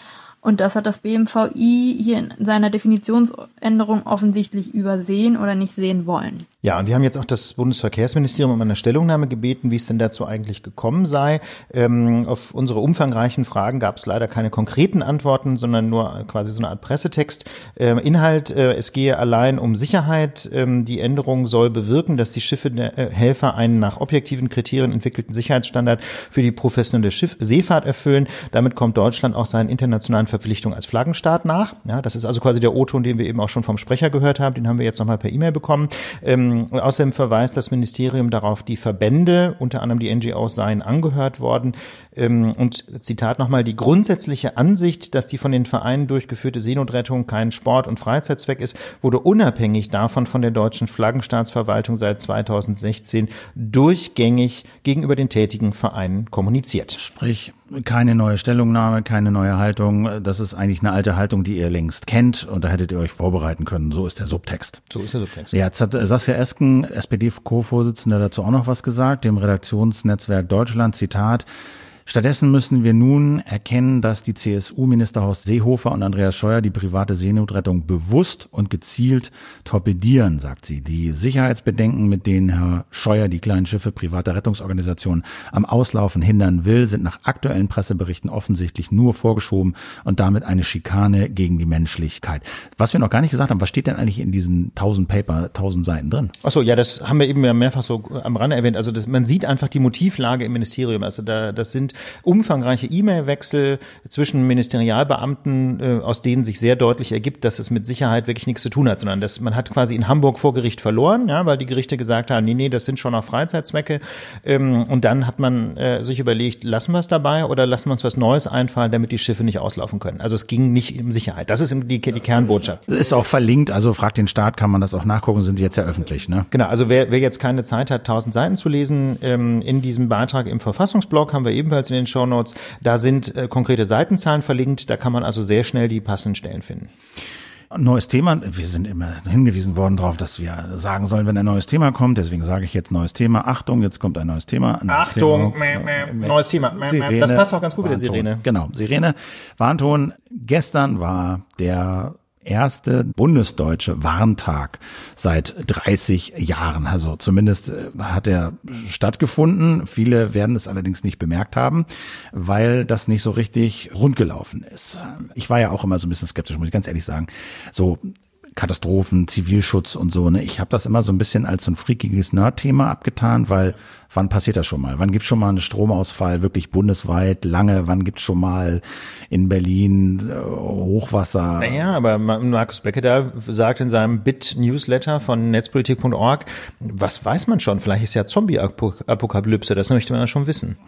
Und das hat das BMVI hier in seiner Definitionsänderung offensichtlich übersehen oder nicht sehen wollen. Ja, und wir haben jetzt auch das Bundesverkehrsministerium um eine Stellungnahme gebeten, wie es denn dazu eigentlich gekommen sei. Ähm, auf unsere umfangreichen Fragen gab es leider keine konkreten Antworten, sondern nur quasi so eine Art Pressetext. Ähm, Inhalt, äh, es gehe allein um Sicherheit. Ähm, die Änderung soll bewirken, dass die Schiffe der äh, Helfer einen nach objektiven Kriterien entwickelten Sicherheitsstandard für die professionelle Schiff Seefahrt erfüllen. Damit kommt Deutschland auch seinen internationalen Verpflichtungen als Flaggenstaat nach. Ja, das ist also quasi der O-Ton, den wir eben auch schon vom Sprecher gehört haben. Den haben wir jetzt nochmal per E-Mail bekommen. Ähm, außerdem verweist das Ministerium darauf, die Verbände, unter anderem die NGOs, seien angehört worden. Ähm, und Zitat nochmal, die grundsätzliche Ansicht, dass die von den Vereinen durchgeführte Seenotrettung kein Sport- und Freizeitzweck ist, wurde unabhängig davon von der deutschen Flaggenstaatsverwaltung seit 2016 durchgängig gegenüber den tätigen Vereinen kommuniziert. Sprich, keine neue Stellungnahme, keine neue Haltung. Das ist eigentlich eine alte Haltung, die ihr längst kennt und da hättet ihr euch vorbereiten können. So ist der Subtext. So ist der Subtext. Ja, jetzt hat Saskia Esken, SPD-Co-Vorsitzender, dazu auch noch was gesagt, dem Redaktionsnetzwerk Deutschland, Zitat, Stattdessen müssen wir nun erkennen, dass die CSU-Minister Horst Seehofer und Andreas Scheuer die private Seenotrettung bewusst und gezielt torpedieren, sagt sie. Die Sicherheitsbedenken, mit denen Herr Scheuer die kleinen Schiffe privater Rettungsorganisationen am Auslaufen hindern will, sind nach aktuellen Presseberichten offensichtlich nur vorgeschoben und damit eine Schikane gegen die Menschlichkeit. Was wir noch gar nicht gesagt haben, was steht denn eigentlich in diesen 1000 Paper, 1000 Seiten drin? Ach so, ja, das haben wir eben ja mehrfach so am Rande erwähnt. Also das, man sieht einfach die Motivlage im Ministerium. Also da, das sind umfangreiche E-Mail-Wechsel zwischen Ministerialbeamten, äh, aus denen sich sehr deutlich ergibt, dass es mit Sicherheit wirklich nichts zu tun hat, sondern dass man hat quasi in Hamburg vor Gericht verloren, ja, weil die Gerichte gesagt haben, nee, nee, das sind schon noch Freizeitzwecke. Ähm, und dann hat man äh, sich überlegt, lassen wir es dabei oder lassen wir uns was Neues einfallen, damit die Schiffe nicht auslaufen können. Also es ging nicht um Sicherheit. Das ist die, die Kernbotschaft. Ist auch verlinkt, also fragt den Staat, kann man das auch nachgucken, sind jetzt ja öffentlich, ne? Genau, also wer, wer jetzt keine Zeit hat, tausend Seiten zu lesen, ähm, in diesem Beitrag im Verfassungsblog haben wir ebenfalls in den Shownotes. Da sind äh, konkrete Seitenzahlen verlinkt. Da kann man also sehr schnell die passenden Stellen finden. Neues Thema. Wir sind immer hingewiesen worden darauf, dass wir sagen sollen, wenn ein neues Thema kommt. Deswegen sage ich jetzt neues Thema. Achtung, jetzt kommt ein neues Thema. Neues Achtung, Thema. Mäh, mäh, neues Thema. Mäh, das passt auch ganz gut Warnton. mit der Sirene. Genau, Sirene. Warnton. Gestern war der erste bundesdeutsche Warntag seit 30 Jahren. Also zumindest äh, hat er stattgefunden. Viele werden es allerdings nicht bemerkt haben, weil das nicht so richtig rundgelaufen ist. Ich war ja auch immer so ein bisschen skeptisch, muss ich ganz ehrlich sagen. So Katastrophen, Zivilschutz und so. Ne? Ich habe das immer so ein bisschen als so ein freakiges Nerd-Thema abgetan, weil wann passiert das schon mal? Wann gibt's schon mal einen Stromausfall wirklich bundesweit lange? Wann gibt's schon mal in Berlin äh, Hochwasser? Naja, aber Markus Becke da sagt in seinem Bit-Newsletter von netzpolitik.org, was weiß man schon? Vielleicht ist ja Zombie-Apokalypse, das möchte man ja schon wissen.